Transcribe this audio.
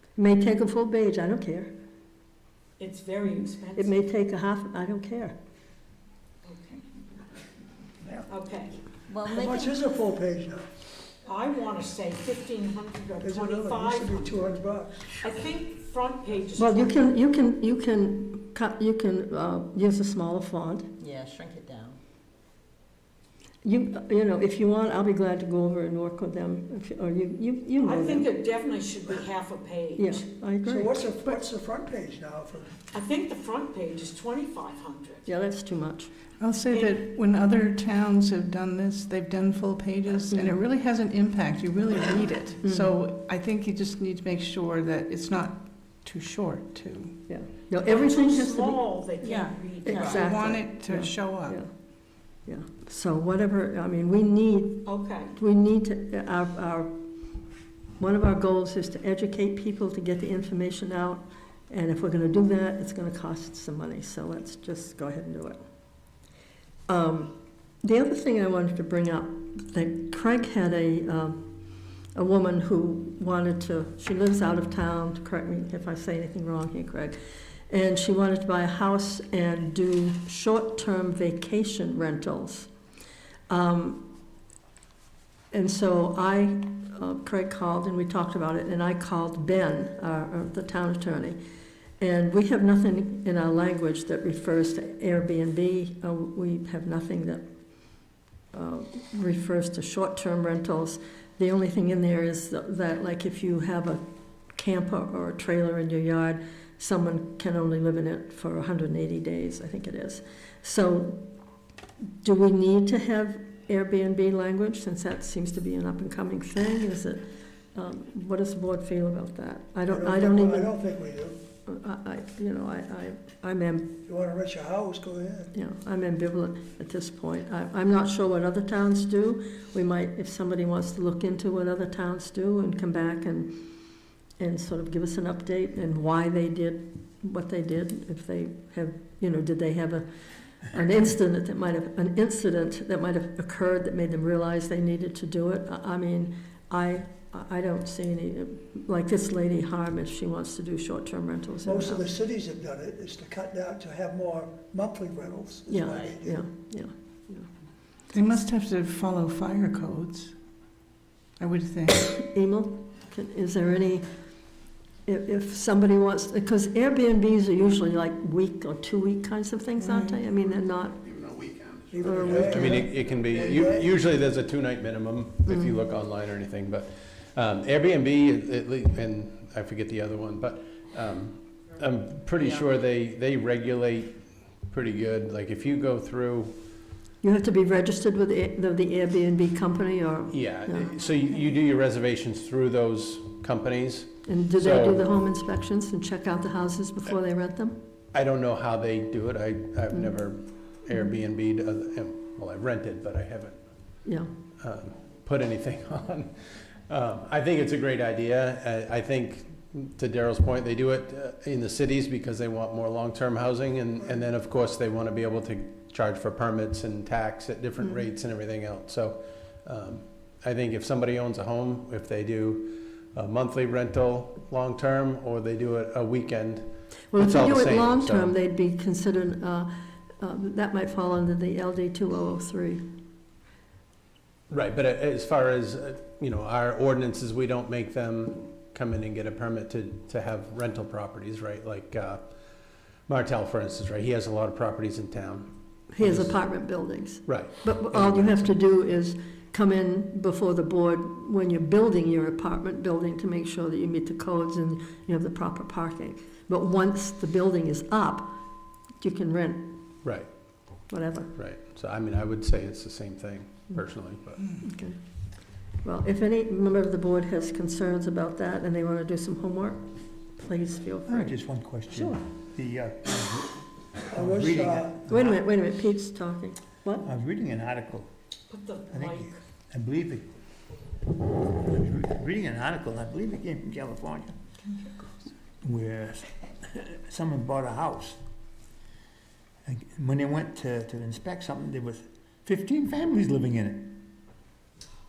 May take a full page, I don't care. It's very Mm. It expensive. may take a half, I don't care. Yeah. Okay, Well, How much is a full page now? I wanna say fifteen hundred or Is it another, it twenty-five used to be hundred. two hundred bucks. I think front page is. Well, you 20. can, you can, you can cut, you can, uh, use a smaller font. yeah, shrink it down. You, you know, if you want, I'll be glad to go over and work with them, if- or you, you, you I know think them. it definitely should be half a page. Yeah, I So agree. what's the, what's the front page now for, I think the front page is twenty-five hundred. Yeah, that's too much. I'll say that when other towns have done this, they've done full pages, and it Mm-hmm. really has an impact, you really read it. So I think you just need to make sure that it's not too short, too. No, everything Too has to small, they Yeah. can't read. be, Yeah. You want exactly. it Yeah. to show up. Yeah, yeah. So whatever, I mean, we need, Okay, we need to, our, our, one of our goals is to educate people to get the information out. And if we're gonna do that, it's gonna cost some money, so let's just go ahead and do it. Um, The other thing I wanted to bring up, that Craig had a, um, a woman who wanted to, she lives out of town, correct me if I say anything wrong here, Craig. And she wanted to buy a house and do short-term vacation rentals. Um, And so I, uh, Craig called and we talked about it, and I called Ben, our- our- the town attorney. And we have nothing in our language that refers to Airbnb. Uh, We have nothing that uh, refers to short-term rentals. The only thing in there is tha- that, like, if you have a camper or a trailer in your yard, someone can only live in it for 180 days, I think it is. So do we need to have Airbnb language, since that seems to be an up-and-coming thing? Is it, um, what does the board feel about that? I don't, I don't think- even. I don't think we do. I, I- you know, I, I, I'm, am- If you wanna rent your house, go ahead. you know, I'm ambivalent at this point. I, I'm not sure what other towns do. We might, if somebody wants to look into what other towns do and come back and, and sort of give us an update and why they did what they did, if they have, you know, did they have a, an incident that might have, an incident that might have occurred that made them realize they needed to do it? I, I mean, I, I don't see any, like this lady harm if she wants to do short-term rentals. in her Most of house. the cities have done it, is to cut down, to have more monthly rentals. is Yeah, what they do. yeah, yeah. They must have to follow fire codes, I would think. Emil, can- is there any, if, if somebody wants, because Airbnbs are usually like week or two-week kinds of things, aren't they? I mean, they're not, Even a weekend. Even Or if- I mean, it it can be, u- usually there's a two-night minimum if you look online or anything, but um, Airbnb, at le- and I forget the other one, but um, I'm pretty Yeah. sure they, they regulate pretty good. Like, if you go through, you have to be registered with the the the Airbnb company or, yeah, Yeah. so you you do your reservations through those companies. and do they do So- the home inspections and check out the houses before they rent them? I don't know how they do it. I, I've never Airbnb'd, other- well, I've rented, but I haven't Yeah, um, put anything on. Um, I think it's a great idea. I I think, to Daryl's point, they do it uh, in the cities because they want more long-term housing, and and then, of course, they want to be able to charge for permits and tax at different rates and everything else. So um, I think if somebody owns a home, if they do a monthly rental, long-term, or they do it a weekend, well, if It's you all do the it same, so- long-term, they'd be considered, uh, uh, that might fall under the LD 2003. Right, but a- as far as, uh, you know, our ordinances, we don't make them come in and get a permit to, to have rental properties, right? Like uh, Martel, for instance, right, he has a lot of properties in town. Here's apartment buildings. Right, But all you have to do is come in before the board when you're building your apartment building to make sure that you meet the codes and you have the proper parking. But once the building is up, you can rent right, whatever. right. So I mean, I would say it's the same thing personally, but Okay. Well, if any member of the board has concerns about that and they want to do some homework, please feel I have free. just one question. Sure. The, uh, I was, Reading it. uh, Wait a minute, wait a minute, Pete's talking. What? I was reading an article, put the I mic, think, I believe it, I was re- reading an article, and I believe it came from California, where someone bought a house. And when they went to, to inspect something, there was fifteen families living in it.